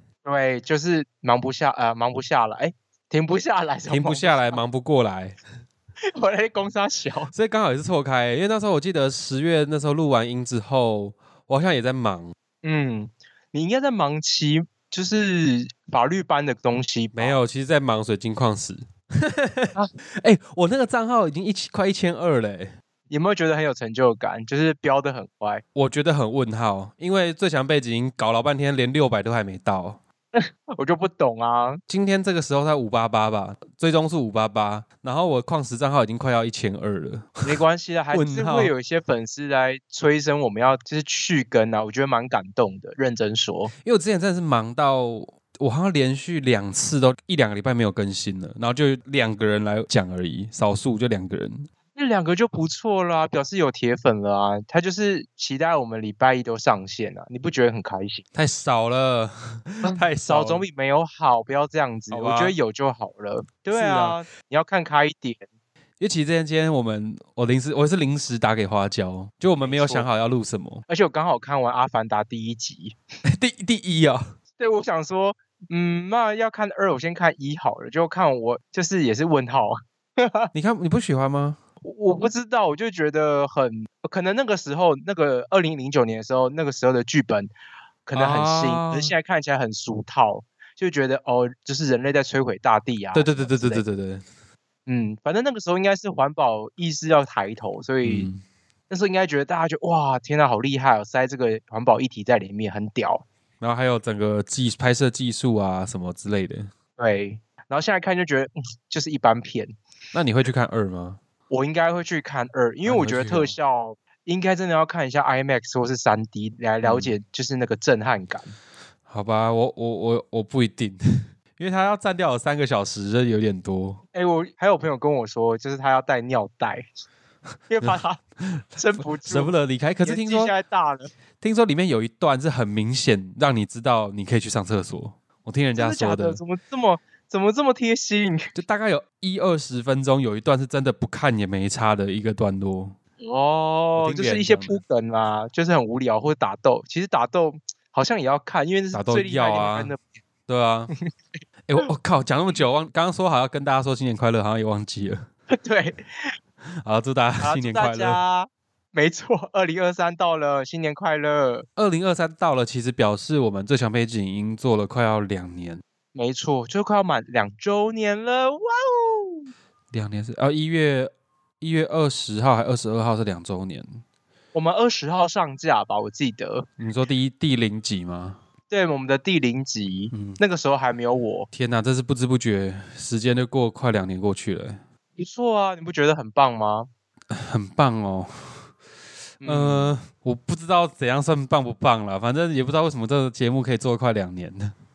对，就是忙不下呃忙不下来，哎停不下来，停不下来，。忙不过来，我在攻杀小，所以刚好也是错开。因为那时候我记得十月那时候录完音之后，我好像也在忙，嗯，你应该在忙期，就是法律班的东西吧。没有，其实在忙水晶矿石。 哎、我那个账号已经一千快一千二欸嘞。有没有觉得很有成就感？就是标的很快，我觉得很问号，因为最强背景搞老半天，连六百都还没到。我就不懂啊。今天这个时候才五八八吧，最终是五八八，然后我矿石账号已经快要一千二了。没关系的，还问是号会有一些粉丝来催生我们要就是去跟啊，我觉得蛮感动的。认真说，因为我之前真的是忙到，我好像连续两次都一两个礼拜没有更新了，然后就两个人来讲而已，少数就两个人。那两个就不错啦，表示有铁粉了啊。他就是期待我们礼拜一都上线啊，你不觉得很开心？太少了， 太少嗯少了，总比没有好，不要这样子。啊好我觉吧得有就好了。对是啊啊，你要看开一点。因为其实今天今天我们我临时我是临时打给花椒，就我们没有没错想好要录什么。 而且我刚好看完《阿凡达》第一集，第第一哦，对，我想说，嗯，那要看二，我先看一好了，就看我就是也是问号，你看你不喜欢吗？我嗯我不知道，我就觉得很可能那个时候那个二零零九年的时候，那个时候的剧本可能很新，可啊是现在看起来很俗套，就觉得哦，就是人类在摧毁大地啊，对对对对对之对类的，对对，嗯，反正那个时候应该是环保意识要抬头，所以、嗯。那时候应该觉得大家觉得哇，天呐，好厉害哦，塞这个环保议题在里面，很屌。然后还有整个技拍摄技术啊什么之类的。对，然后现在看就觉得、嗯、就是一般片。那你会去看二吗？我应该会去看二，因啊你为我会觉得去特哦效应该真的要看一下 IMAX 或是三 D 来了嗯解，就是那个震撼感。好吧，我我我我不一定， 因为他要占掉我三个小时，这有点多。哎、我还有朋友跟我说，就是他要带尿袋，因为 怕他撑不住，舍不得离开，可是年听纪说现在大了，听说里面有一段是很明显让你知道你可以去上厕所，我听人真家的假说的，的？怎么这么怎么这么贴心？就大概有一二十分钟，有一段是真的不看也没差的一个段落。哦，听就别是人一些讲的铺梗啦、就是很无聊或者打斗，其实打斗。好像也要看，因为这打是斗最厉害要的啊看的。 对啊，哎、我我靠，讲那么久，忘刚刚说好要跟大家说新年快乐，好像也忘记了。对，好，祝大家 好，新祝年大快乐！家，没错，二零二三到了，新年快乐！二零二三到了，其实表示我们最强背景已经做了快要两年，没错，就快要满两周年了，哇哦！两年是呃一月一月二十号还二十二号是两周年。我们二十号上架吧，我记得。你说第一第零集吗？对，我们的第零集，嗯，那个时候还没有我，天哪，这是不知不觉时间就过快两年过去了，不错啊，你不觉得很棒吗？很棒哦。嗯，呃，我不知道怎样算棒不棒了，反正也不知道为什么这个节目可以做快两年呢。